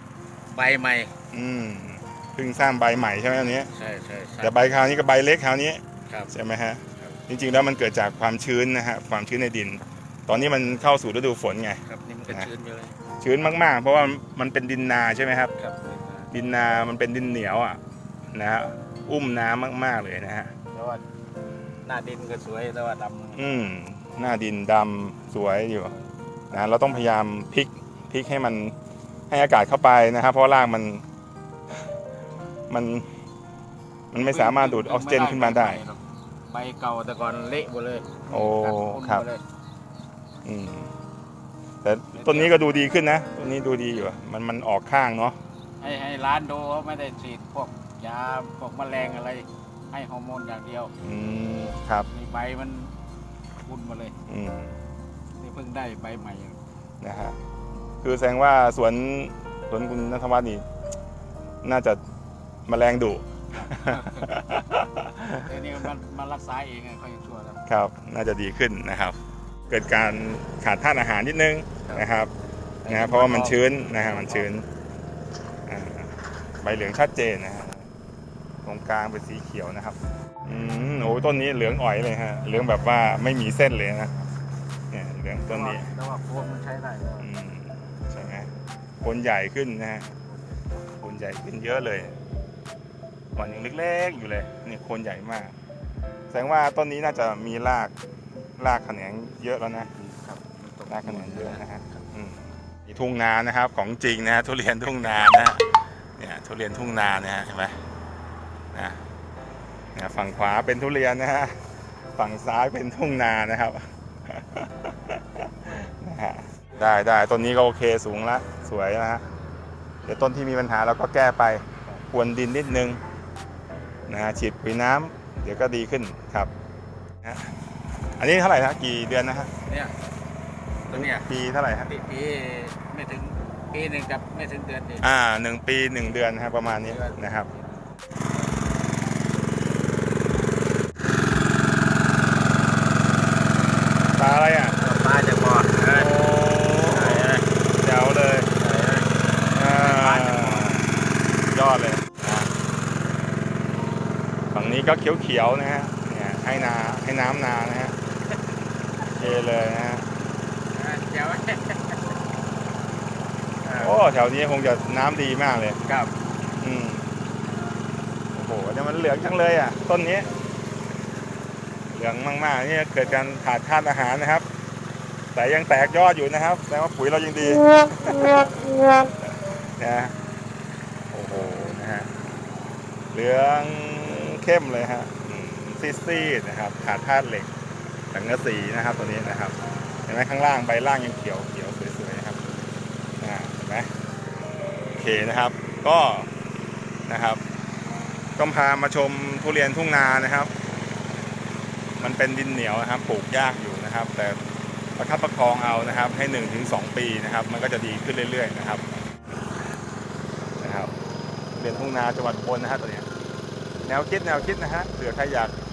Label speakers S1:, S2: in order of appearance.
S1: ใบใหม่
S2: อืม เพิ่งสร้างใบใหม่ใช่ไหมอันนี้
S1: ใช่ใช่ใช่
S2: แต่ใบคราวนี้ก็ใบเล็กคราวนี้
S1: ครับ
S2: ใช่ไหมฮะ
S1: ครับ
S2: จริงๆแล้วมันเกิดจากความชื้นนะฮะความชื้นในดิน ตอนนี้มันเข้าสู่ฤดูฝนไง
S1: ครับนี่มันก็
S2: นะ
S1: ชื้นอยู่เลย
S2: ชื้นมากๆ เพราะว่ามันเป็นดินนาใช่ไหมครับ
S1: ครับ
S2: ดินนามันเป็นดินเหนียวอะนะฮะอุ้มน้ำมากๆเลยนะฮะ
S1: แต่ว่าหน้าดินก็สวยแต่ว่าด
S2: อืมหน้าดินดำสวยอยู่นะเราต้องพยายามพลิกพลิกให้มันให้อากาศเข้าไปนะครับเพราะว่ารากมัน มันมันำไม่สามารถดูดออกซิเจนขึ้นมาได้
S1: ใบเก่าแต่ก่อนเละหมดเลย
S2: โอ้
S1: กัดม
S2: ครับ
S1: หมดเลย
S2: อืมแต่ต้นนี้ก็ดูดีขึ้นนะต้นนี้ดูดีอยู่อะมันมันออกข้างเนาะ
S1: ให้ให้ร้านดูเขาไม่ได้ฉีดพวกยาพวกแมลงอะไร ให้ฮอร์โมนอย่างเดียว
S2: อืมครับ
S1: นี่ใบมันบุญหมาเลย
S2: อืม
S1: นี่เพิ่งได้ใบใหม่
S2: นะฮะคือแสดงว่าสวนสวนคุณนัทวัฒน์นี่น่าจะ แมลงดุ
S1: เดี๋ยวนี้มันมารักษาเองไงเขายังชั่วแล้ว
S2: ครับ น่าจะดีขึ้นนะครับ เกิดการขาดธาตุอาหารนิดนึงนะครับนะเพราะว่ามันชื้นนะฮะมันชื้นอ่าใบเหลืองชัดเจนนะฮะตรงกลางเป็นสีเขียวนะครับอืมโอ้ต้นนี้เหลืองอ่อยเลยฮะเหลืองแบบว่าไม่มีเส้นเลยนะเนี่ยเหลืองต้นนี้
S1: แต่ว่าโคนมันใช้ได้แล้ว
S2: อืมใช่ไหมโคนใหญ่ขึ้นนะฮะโคนใหญ่ขึ้นเยอะเลย ก่อนยังเล็กๆอยู่เลยนี่โคนใหญ่มาก แสดงว่าต้นนี้น่าจะมีรากรากแขนงเยอะแล้วนะ
S1: ครับ
S2: รากแขนงเยอะนะฮะอืมนี่ทุ่งนานะครับ ของจริงนะฮะทุเรียนทุ่งนานะฮะเนี่ยทุเรียนทุ่งนานะฮะเห็นไหมนะเนี่ยฝั่งขวาเป็นทุเรียนนะฮะฝั่งซ้ายเป็นทุ่งนานะครับนะฮะได้ได้ต้นนี้ก็โอเคสูงละสวยนะฮะเดี๋ยวต้นที่มีปัญหาเราก็แก้ไปควนดินนิดนึง นะฮะฉีดปุ๋ยน้ำเดี๋ยวก็ดีขึ้นครับอันนี้เท่าไหร่นะกี่เดือนนะฮะ
S1: เนี่ยตัวเนี้ย
S2: ปีเท่าไหร่ฮะ
S1: ปีปีไม่ถึงปีหนึ่งกับไม่ถึงเดือนเอง
S2: อ่าหนึ่งปีหนึ่งเดือนนะครับประมาณนี้นะครับปลาอะไรอะ
S1: ปลาจะพอเอ
S2: โอ้
S1: อ
S2: แจ๋วเลยอ่ายอดเลยนะ ฝั่งนี้ก็เขียวๆนะฮะเนี่ยให้นาให้น้ำนานะฮะโอเคเลยนะฮะ
S1: เดี๋ยว
S2: โอ้แถวนี้คงจะน้ำดีมากเลย
S1: ครับ
S2: อืมโอ้โหเนี่ยมันเหลืองจังเลยอะ ต้นนี้ เหลืองมากๆนี่เกิดการขาดธาตุอาหารนะครับ แต่ยังแตกยอดอยู่นะครับแสดงว่าปุ๋ยเรายังดีนะโอ้โหนะฮะเหลือง เข้มเลยฮะอืมซีดๆนะครับขาดธาตุเหล็กสังกะสีนะครับตัวนี้นะครับ เห็นไหมข้างล่างใบล่างยังเขียวเขียวสวยๆนะครับอ่าเห็นไหมโอเคนะครับ ก็นะครับก็พามาชมทุเรียนทุ่งนานะครับ มันเป็นดินเหนียวนะครับ ปลูกยากอยู่นะครับ แต่ประคับประคองเอานะครับ ให้1นถึงสปีนะครับ มันก็จะดีขึ้นเรื่อย ๆ นะครับนะครับทุเรียนทุ่งนาจังหวัดบลนะฮะตัวนี้ แนวคิดแนวคิดนะฮะเผื่อใครอยาก